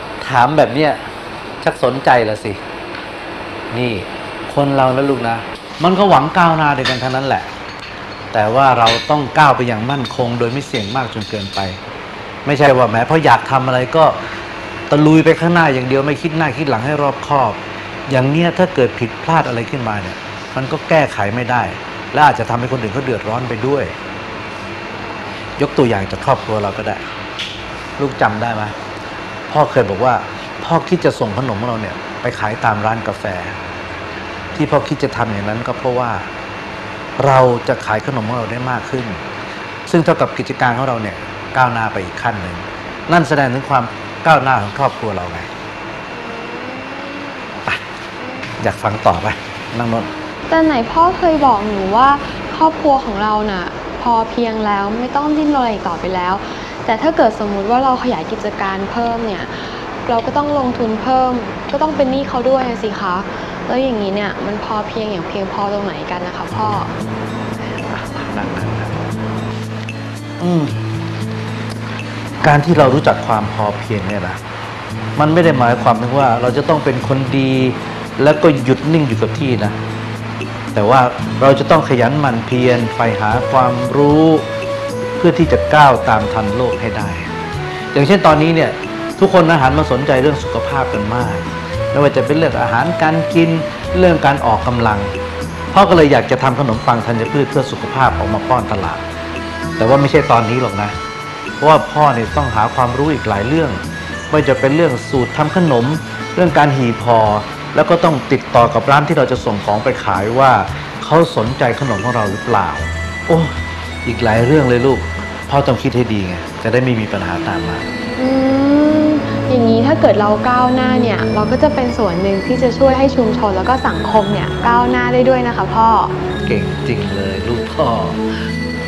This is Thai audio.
ถามแบบเนี้ยชักสนใจละสิ นี่ คนเรานะลูกนะ มันก็หวังก้าวหน้าด้วยกันทั้งนั้นแหละ แต่ว่าเราต้องก้าวไปอย่างมั่นคง โดยไม่เสี่ยงมากจนเกินไป ไม่ใช่ว่าแม้เพราะอยากทำอะไรก็ตะลุยไปข้างหน้าอย่างเดียวไม่คิดหน้าคิดหลังให้รอบคอบ อย่างเนี้ยถ้าเกิดผิดพลาดอะไรขึ้นมาเนี่ย มันก็แก้ไขไม่ได้ และอาจจะทำให้คนอื่นเขาเดือดร้อนไปด้วย ยกตัวอย่างจากครอบครัวเราก็ได้ ลูกจำได้ไหมพ่อเคยบอกว่า พ่อคิดจะส่งขนมของเราเนี่ย ไปขายตามร้านกาแฟ ที่พ่อคิดจะทำอย่างนั้นก็เพราะว่าเราจะขายขนมของเราได้มากขึ้น ซึ่งเท่ากับกิจการของเราเนี่ยก้าวหน้าไปอีกขั้นหนึ่งนั่นแสดงถึงความก้าวหน้าของครอบครัวเราไงอยากฟังต่อไปนั่งนนท์ แต่ไหนพ่อเคยบอกหนูว่าครอบครัวของเราน่ะ พอเพียงแล้วไม่ต้องดิ้นรนอะไรอีกต่อไปแล้ว แต่ถ้าเกิดสมมุติว่าเราขยายกิจการเพิ่มเนี่ย เราก็ต้องลงทุนเพิ่ม ก็ต้องเป็นหนี้เขาด้วยสิคะ แล้วอย่างนี้เนี่ยมันพอเพียงอย่างเพียงพอตรงไหนกันนะคะพ่อ นั่งนั่งนั่งอืม การที่เรารู้จักความพอเพียงเนี่ยนะมันไม่ได้หมายความถึงว่าเราจะต้องเป็นคนดี แล้วก็หยุดนิ่งอยู่กับที่นะ แต่ว่าเราจะต้องขยันหมั่นเพียรไปหาความรู้เพื่อที่จะก้าวตามทันโลกให้ได้ อย่างเช่นตอนนี้เนี่ยทุกคนอาหารมาสนใจเรื่องสุขภาพกันมากไม่ว่าจะเป็นเรื่องอาหารการกินเรื่องการออกกำลังพ่อก็เลยอยากจะทำขนมปังธัญพืชเพื่อสุขภาพออกมาป้อนตลาด แต่ว่าไม่ใช่ตอนนี้หรอกนะ เพราะว่าพ่อเนี่ยต้องหาความรู้อีกหลายเรื่องไม่ว่าจะเป็นเรื่องสูตรทำขนม เรื่องการหีพอ แล้วก็ต้องติดต่อกับร้านที่เราจะส่งของไปขายว่าเขาสนใจขนมของเราหรือเปล่า โอ้อีกหลายเรื่องเลยลูก พ่อต้องคิดให้ดีไงจะได้ไม่มีปัญหาตามมา อืมอย่างนี้ถ้าเกิดเราก้าวหน้าเนี่ย เราก็จะเป็นส่วนหนึ่งที่จะช่วยให้ชุมชนแล้วก็สังคมเนี่ยก้าวหน้าได้ด้วยนะคะพ่อ เก่งจริงเลยลูกพ่อ